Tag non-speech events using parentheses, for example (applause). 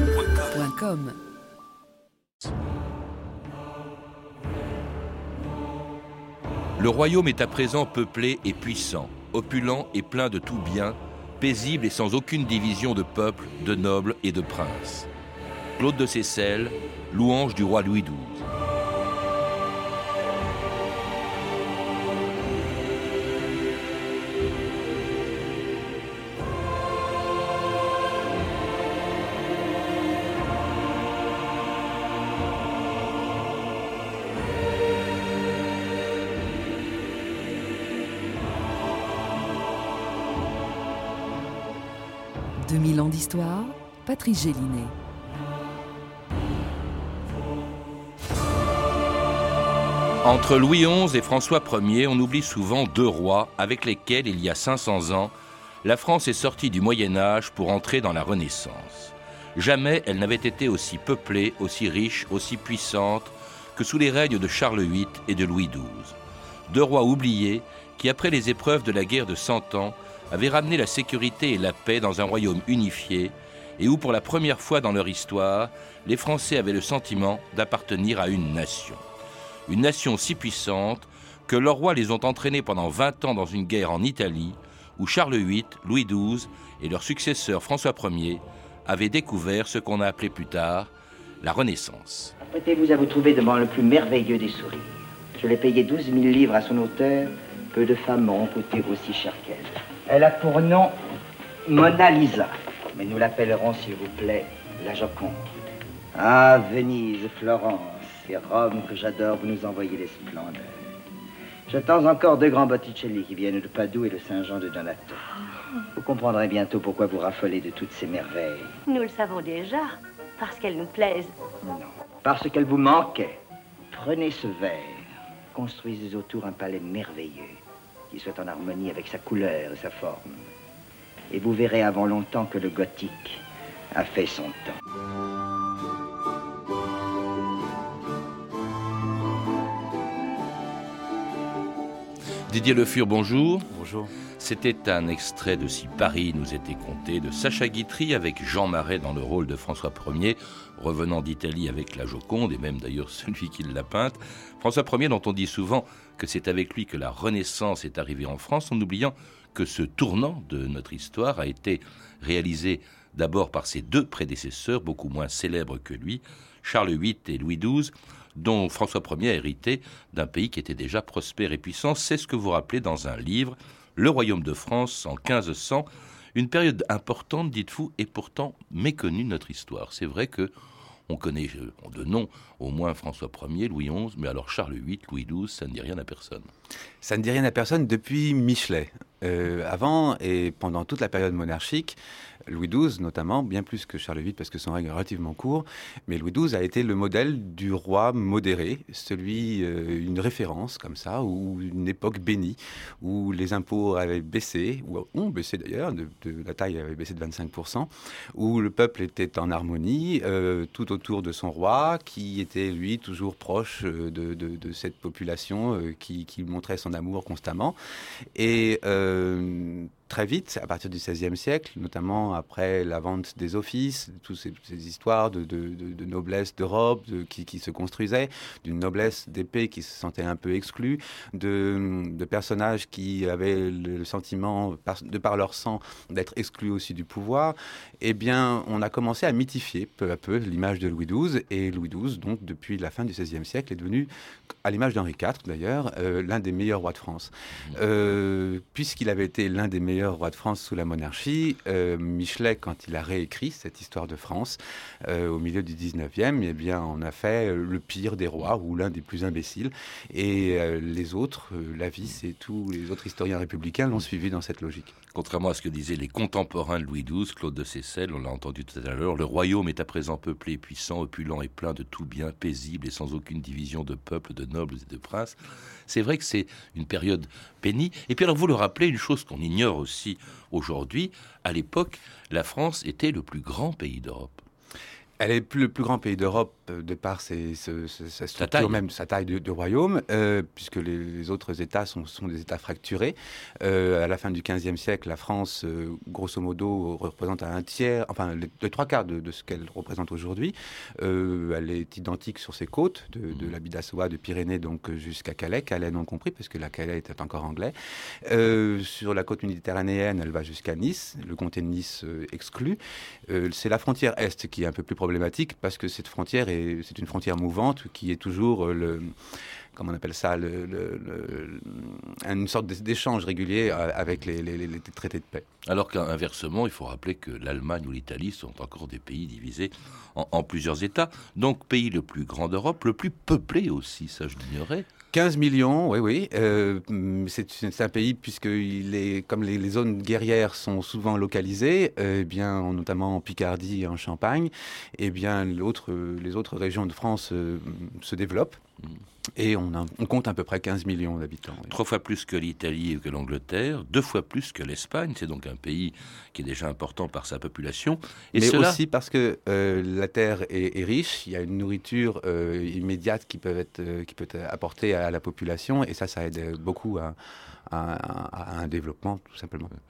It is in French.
Le royaume est à présent peuplé et puissant, opulent et plein de tout bien, paisible et sans aucune division de peuple, de nobles et de princes. Claude de Seyssel, louange du roi Louis XII. 2000 ans d'histoire, Patrice Gélinet. Entre Louis XI et François Ier, on oublie souvent deux rois avec lesquels, il y a 500 ans, la France est sortie du Moyen Âge pour entrer dans la Renaissance. Jamais elle n'avait été aussi peuplée, aussi riche, aussi puissante que sous les règnes de Charles VIII et de Louis XII. Deux rois oubliés qui, après les épreuves de la guerre de Cent Ans, avaient ramené la sécurité et la paix dans un royaume unifié et où, pour la première fois dans leur histoire, les Français avaient le sentiment d'appartenir à une nation. Une nation si puissante que leurs rois les ont entraînés pendant 20 ans dans une guerre en Italie, où Charles VIII, Louis XII et leur successeur François Ier avaient découvert ce qu'on a appelé plus tard la Renaissance. Vous devant le plus merveilleux des sourires. Je l'ai payé 12 000 livres à son auteur. Peu de femmes m'ont coûté aussi cher qu'elle. Elle a pour nom Mona Lisa, mais nous l'appellerons, s'il vous plaît, la Joconde. Ah, Venise, Florence et Rome, que j'adore, vous nous envoyez les splendeurs. J'attends encore deux grands Botticelli qui viennent de Padoue et le Saint-Jean de Donato. Vous comprendrez bientôt pourquoi vous raffolez de toutes ces merveilles. Nous le savons déjà, parce qu'elles nous plaisent. Non, parce qu'elles vous manquaient. Prenez ce verre, construisez autour un palais merveilleux qui soit en harmonie avec sa couleur et sa forme. Et vous verrez avant longtemps que le gothique a fait son temps. Didier Le Fur, bonjour. Bonjour. C'était un extrait de Si Paris nous était compté de Sacha Guitry avec Jean Marais dans le rôle de François Ier, revenant d'Italie avec la Joconde et même d'ailleurs (laughs) celui qui l'a peinte. François Ier dont on dit souvent que c'est avec lui que la Renaissance est arrivée en France, en oubliant que ce tournant de notre histoire a été réalisé d'abord par ses deux prédécesseurs, beaucoup moins célèbres que lui, Charles VIII et Louis XII, dont François Ier a hérité d'un pays qui était déjà prospère et puissant. C'est ce que vous rappelez dans un livre, Le Royaume de France en 1500, une période importante, dites-vous, et pourtant méconnue de notre histoire. C'est vrai que on connaît euh, de nom au moins François Ier, Louis XI, mais alors Charles VIII, Louis XII, ça ne dit rien à personne. Ça ne dit rien à personne depuis Michelet. Euh, avant et pendant toute la période monarchique, Louis XII notamment, bien plus que Charles VIII parce que son règne est relativement court, mais Louis XII a été le modèle du roi modéré, celui, euh, une référence comme ça, ou une époque bénie, où les impôts avaient baissé, ou ont baissé d'ailleurs, de, la taille avait baissé de 25%, où le peuple était en harmonie euh, tout autour de son roi, qui était lui toujours proche euh, de, cette population qui, qui, montrait son amour constamment. Et très vite, à partir du XVIe siècle, notamment après la vente des offices, toutes ces, histoires de, noblesse d'Europe qui, qui, se construisaient, d'une noblesse d'épée qui se sentait un peu exclue, de, personnages qui avaient le sentiment, de par leur sang, d'être exclus aussi du pouvoir, eh bien, on a commencé à mythifier peu à peu l'image de Louis XII. Et Louis XII, donc, depuis la fin du XVIe siècle, est devenu, à l'image d'Henri IV d'ailleurs, euh, l'un des meilleurs rois de France. Mmh. Euh, puisqu'il avait été l'un des meilleurs roi de France sous la monarchie, euh, Michelet, quand il a réécrit cette histoire de France euh, au milieu du 19e, eh bien, on a fait le pire des rois ou l'un des plus imbéciles. Et euh, les autres, Lavis et tous les autres historiens républicains l'ont suivi dans cette logique. Contrairement à ce que disaient les contemporains de Louis XII, Claude de Seyssel, on l'a entendu tout à l'heure, le royaume est à présent peuplé, puissant, opulent et plein de tout bien, paisible et sans aucune division de peuples, de nobles et de princes. C'est vrai que c'est une période pénible. Et puis alors vous le rappelez, une chose qu'on ignore aussi aujourd'hui, à l'époque, la France était le plus grand pays d'Europe. Elle est plus, le plus grand pays d'Europe euh, de par ses, ce- sa structure, taille. même sa taille de, de royaume, euh, puisque les, les autres États sont, sont des États fracturés. Euh, à la fin du XVe siècle, la France, euh, grosso modo, représente un tiers, enfin les, les trois quarts de, de ce qu'elle représente aujourd'hui. Elle est identique sur ses côtes, de, de la Bidassoa, de Pyrénées, donc jusqu'à Calais, Calais non compris, parce que la Calais était encore anglais. Sur la côte méditerranéenne, elle va jusqu'à Nice, le comté de Nice exclu. C'est la frontière est qui est un peu plus problématique parce que cette frontière est c'est une frontière mouvante qui est toujours euh, le comment on appelle ça une sorte d'échange régulier euh, avec les traités de paix. Alors qu'inversement, il faut rappeler que l'Allemagne ou l'Italie sont encore des pays divisés en, en plusieurs États. Donc, pays le plus grand d'Europe, le plus peuplé aussi, ça je l'ignorais. 15 millions, oui, oui. Euh, c'est un pays puisque il est, comme les, zones guerrières sont souvent localisées, euh, eh bien, en- notamment en Picardie et en Champagne, eh bien, les autres régions de France euh, se développent. Et on, a- on compte à peu près 15 millions d'habitants. oui. Trois fois plus que l'Italie et que l'Angleterre, deux fois plus que l'Espagne. C'est donc un pays qui est déjà important par sa population. Et Mais cela, aussi parce que euh, la terre est, est riche, il y a une nourriture euh, immédiate qui peut être euh, qui peut être apportée à la population et ça, ça aide beaucoup à, à- à- à un développement tout simplement.